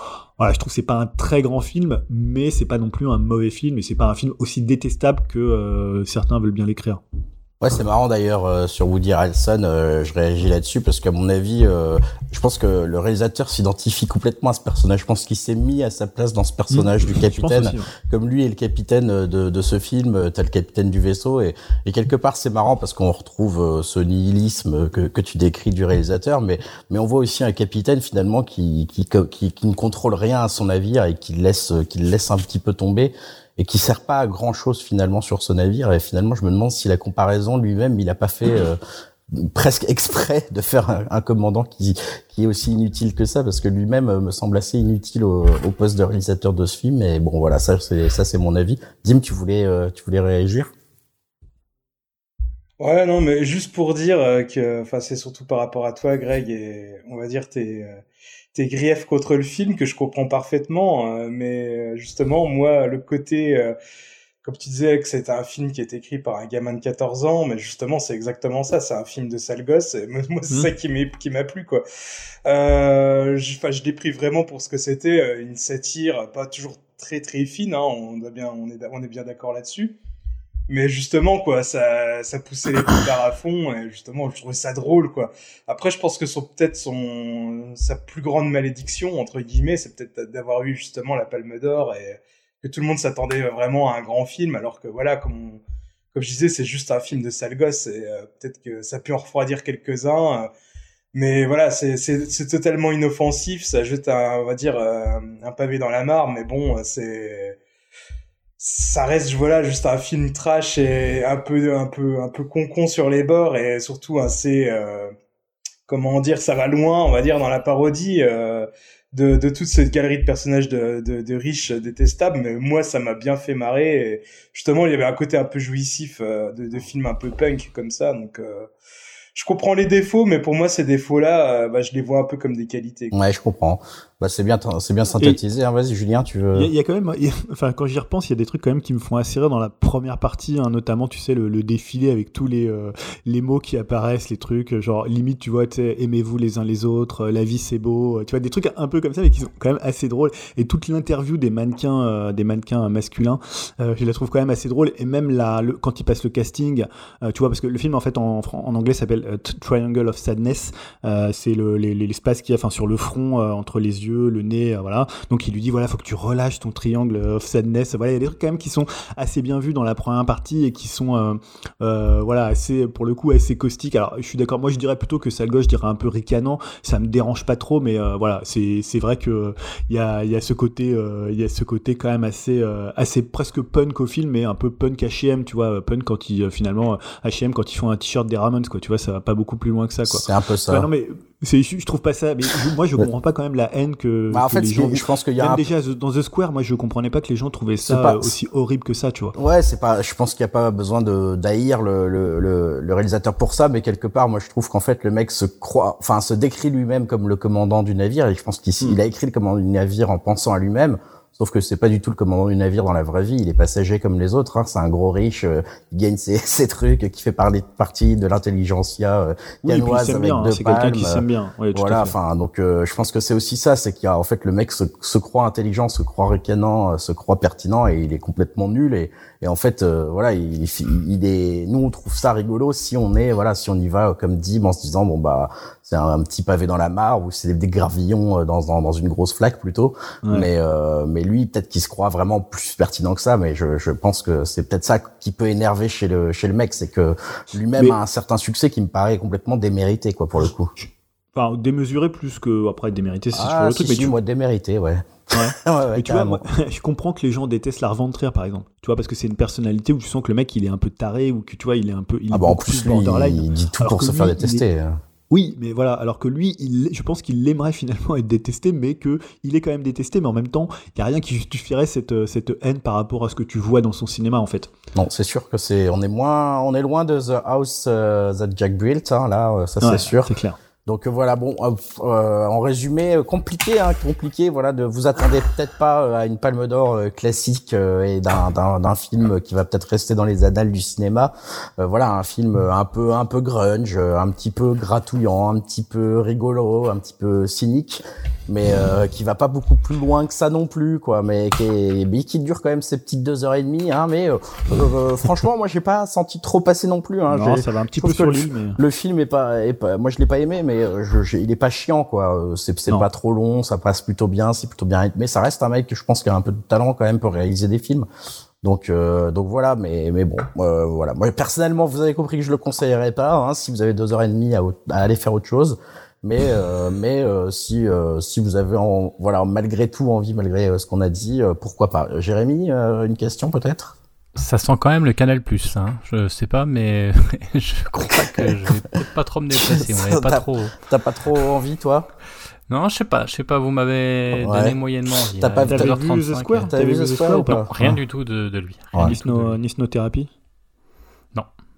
Voilà, je trouve que c'est pas un très grand film, mais c'est pas non plus un mauvais film et c'est pas un film aussi détestable que euh, certains veulent bien l'écrire. Ouais, c'est marrant d'ailleurs euh, sur Woody Harrelson, euh, je réagis là-dessus parce qu'à mon avis, euh, je pense que le réalisateur s'identifie complètement à ce personnage. Je pense qu'il s'est mis à sa place dans ce personnage mmh, du capitaine, comme lui est le capitaine de, de ce film, tel capitaine du vaisseau. Et, et quelque part, c'est marrant parce qu'on retrouve ce nihilisme que, que tu décris du réalisateur, mais mais on voit aussi un capitaine finalement qui qui, qui, qui ne contrôle rien à son navire et qui laisse qui laisse un petit peu tomber et qui sert pas à grand chose finalement sur ce navire. Et finalement, je me demande si la comparaison lui-même, il a pas fait euh, presque exprès de faire un, commandant qui, qui est aussi inutile que ça, parce que lui-même euh, me semble assez inutile au, au, poste de réalisateur de ce film. Et bon, voilà, ça c'est ça c'est mon avis. Dim, tu voulais euh, tu voulais réagir? Ouais, non, mais juste pour dire que, enfin, c'est surtout par rapport à toi, Greg, et on va dire tes tes griefs contre le film que je comprends parfaitement, euh, mais justement moi le côté euh, comme tu disais que c'était un film qui est écrit par un gamin de 14 ans, mais justement c'est exactement ça, c'est un film de sale gosse. Et moi c'est mmh. ça qui m'a qui m'a plu quoi. Euh, je, je l'ai pris vraiment pour ce que c'était, euh, une satire pas toujours très très fine. Hein, on doit bien on est on est bien d'accord là-dessus mais justement quoi ça ça poussait les poulards à fond et justement je trouvais ça drôle quoi. Après je pense que son peut-être son sa plus grande malédiction entre guillemets c'est peut-être d'avoir eu justement la Palme d'Or et que tout le monde s'attendait vraiment à un grand film alors que voilà comme comme je disais c'est juste un film de sale gosse et euh, peut-être que ça peut en refroidir quelques-uns euh, mais voilà c'est c'est totalement inoffensif ça jette un on va dire euh, un pavé dans la mare mais bon c'est ça reste voilà juste un film trash et un peu un peu un peu concon sur les bords et surtout assez euh, comment dire ça va loin on va dire dans la parodie euh, de, de toute cette galerie de personnages de, de, de riches détestables mais moi ça m'a bien fait marrer et justement il y avait un côté un peu jouissif euh, de, de un peu punk comme ça donc euh, je comprends les défauts, mais pour moi, ces défauts-là, euh, bah, je les vois un peu comme des qualités. Ouais, je comprends. Bah, c'est bien, c'est bien synthétisé. Hein. Vas-y, Julien, tu veux. Il y, a quand même, enfin, quand j'y repense, il y a des trucs quand même qui me font assez rire dans la première partie, hein, notamment, tu sais, le, le, défilé avec tous les euh, les mots qui apparaissent, les trucs, genre limite, tu vois, aimez-vous les uns les autres, euh, la vie c'est beau, tu vois, des trucs un peu comme ça, mais qui sont quand même assez drôles. Et toute l'interview des mannequins, des mannequins masculins, je la trouve quand même assez drôle. Et même là, le, quand ils passent le casting, tu vois, parce que le film en fait en, en anglais s'appelle euh, Triangle of Sadness. Euh, c'est l'espace qu'il y a enfin, sur le front, euh, entre les yeux, le nez, voilà. Donc il lui dit voilà, faut que tu relâches ton triangle of sadness. Voilà, il y a des trucs quand même qui sont assez bien vus dans la première partie et qui sont voilà assez pour le coup assez caustiques. Alors je suis d'accord, moi je dirais plutôt que Sale je dirais un peu ricanant. Ça me dérange pas trop, mais voilà, c'est vrai que il y a y a ce côté il y a ce côté quand même assez assez presque punk au film, mais un peu punk H&M, tu vois, punk quand ils finalement H&M quand ils font un t-shirt des Ramones, quoi, tu vois ça va pas beaucoup plus loin que ça, quoi. C'est un peu ça. Non, mais je trouve pas ça. Mais je- moi, je comprends pas quand même la haine que. Bah, en que fait, les gens. je pense qu'il y a Même un- déjà dans The Square, moi, je comprenais pas que les gens trouvaient ça pas- aussi horrible que ça, tu vois. Ouais, c'est pas. Je pense qu'il n'y a pas besoin de d'haïr le, le, le, le réalisateur pour ça, mais quelque part, moi, je trouve qu'en fait, le mec se croit, enfin, se décrit lui-même comme le commandant du navire, et je pense qu'il Hmm. il a écrit le commandant du navire en pensant à lui-même. Sauf que c'est pas du tout le commandant du navire dans la vraie vie. Il est passager comme les autres. Hein. C'est un gros riche euh, qui gagne ses, ses trucs, qui fait parler partie de l'intelligentsia euh, Oui, canoise avec bien. hein, deux C'est quelqu'un qui s'aime bien. Tout Voilà, enfin, donc euh, je pense que c'est aussi ça, c'est qu'il y a en fait le mec se, se croit intelligent, se croit ricanant, euh, se croit pertinent et il est complètement nul et, et en fait euh, voilà, il, il est, nous on trouve ça rigolo si on est voilà, si on y va euh, comme dit en se disant bon bah c'est un, un petit pavé dans la mare ou c'est des gravillons euh, dans, dans dans une grosse flaque plutôt, Ouais. mais euh, mais lui peut-être qu'il se croit vraiment plus pertinent que ça, mais je, je pense que c'est peut-être ça qui peut énerver chez le chez le mec, c'est que lui-même Mais- a un certain succès qui me paraît complètement démérité quoi pour le coup. Enfin, démesuré plus que après démérité, c'est Ah, le si, truc. si, mais tu, moi démérité, ouais. Ouais. ouais, ouais, mais tu vois, moi, je comprends que les gens détestent la rire, par exemple. Tu vois, parce que c'est une personnalité où tu sens que le mec, il est un peu taré ou que tu vois, il est un peu. Il Ah bah en plus, lui, il dit tout Alors pour se lui, faire est- détester. Oui, mais voilà, alors que lui, il, je pense qu'il aimerait finalement être détesté, mais que il est quand même détesté, mais en même temps, il y a rien qui justifierait cette, euh, cette haine par rapport à ce que tu vois dans son cinéma, en fait. Non, c'est sûr que c'est, on est moins, on est loin de The House euh, That Jack Built, hein, là, euh, ça Ouais, c'est sûr. C'est clair. Donc euh, voilà, bon, euh, euh, en résumé, compliqué, hein, compliqué, voilà, de vous attendez peut-être pas à une Palme d'Or classique et d'un film qui va peut-être rester dans les annales du cinéma. Voilà, un film un peu un peu grunge, un petit peu gratouillant, un petit peu rigolo, un petit peu cynique, mais euh, qui va pas beaucoup plus loin que ça non plus, quoi. Mais qui est- mais qui dure quand même ses petites deux heures et demie, hein. Mais euh, euh, franchement, moi j'ai pas senti trop passer non plus. Hein. non, ça va un petit peu sur le- l'île, mais. le film est pas, est pas moi je l'ai pas aimé, mais euh, je, il est pas chiant quoi. Euh, C'est c'est pas trop long, ça passe plutôt bien, c'est plutôt bien rythmé. Ça reste un mec que je pense qui a un peu de talent quand même pour réaliser des films. Donc euh, donc voilà, mais mais bon, euh, voilà. Moi personnellement, vous avez compris que je le conseillerais pas. Hein, si vous avez deux heures et demie à, à aller faire autre chose. Mais euh, mais euh, si euh, si vous avez en, voilà malgré tout envie malgré euh, ce qu'on a dit, euh, pourquoi pas. Jérémy, euh, une question peut-être? Ça sent quand même le Canal Plus, hein. Je sais pas, mais je crois que je vais peut-être pas trop me déplacer. On pas T'as- trop. T'as pas trop envie toi? Non, je sais pas. Je sais pas. Vous m'avez Ouais. donné moyennement envie. T'as pas- vu 2h35, The Square? T'avais vu The Square ou pas? Non, rien Ah. du tout de, de lui. Ouais. Rien du tout de Nisno.